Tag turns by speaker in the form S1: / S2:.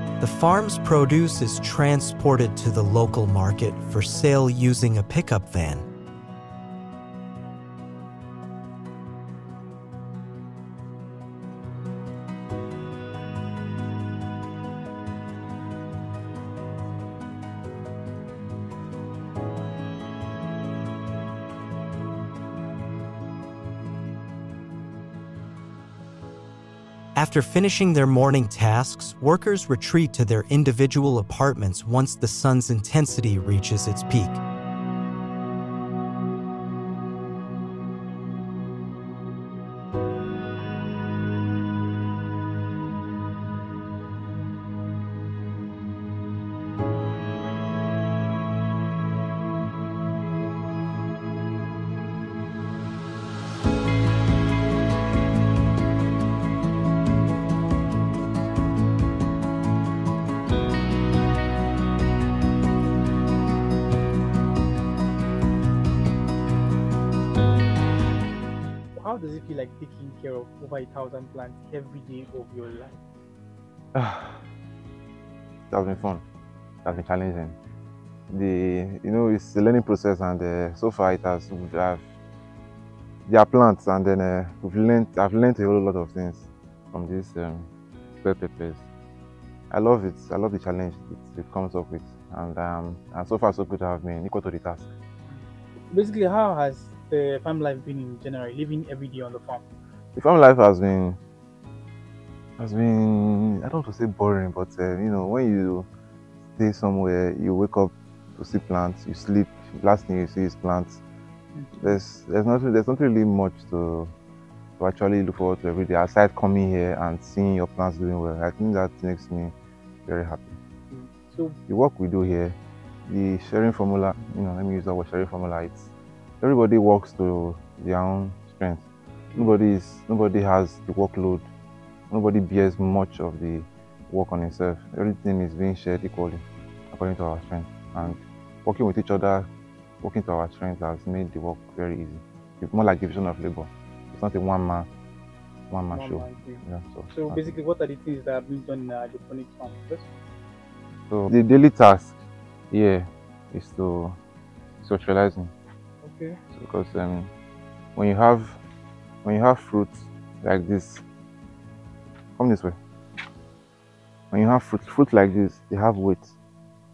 S1: the farm's produce is transported to the local market for sale using a pickup van. After finishing their morning tasks, workers retreat to their individual apartments once the sun's intensity reaches its peak.
S2: Like taking care of over a thousand plants every day of your life?
S3: That's been fun. That's been challenging. The you know it's a learning process, and uh, so far it has. Have, there are plants, and then uh, we've learned. I've learned a whole lot of things from these um, bell peppers. I love it. I love the challenge it, it comes up with, and um, and so far so good. I've been equal to the task.
S2: Basically, how has the farm life been in general, living every day on the farm?
S3: The farm life has been has been I don't want to say boring, but uh, you know when you stay somewhere, you wake up to see plants, you sleep. Last thing you see is plants. There's there's not there's not really much to to actually look forward to every day aside coming here and seeing your plants doing well. I think that makes me very happy.
S2: So,
S3: The work we do here, the sharing formula, you know, let me use that word sharing formula. It's everybody works to their own strength. Nobody is nobody has the workload. Nobody bears much of the work on himself. Everything is being shared equally according to our strength. And working with each other, working to our strength has made the work very easy. It's more like division of labor. It's not a one man one man
S2: one
S3: show.
S2: man.
S3: Yeah, so
S2: so basically, what are the things that are being done in a hydroponic farm? First,
S3: So the daily task here is to socializing
S2: okay,
S3: because um, when you have when you have fruits like this, come this way. When you have fruit fruit like this, they have weight.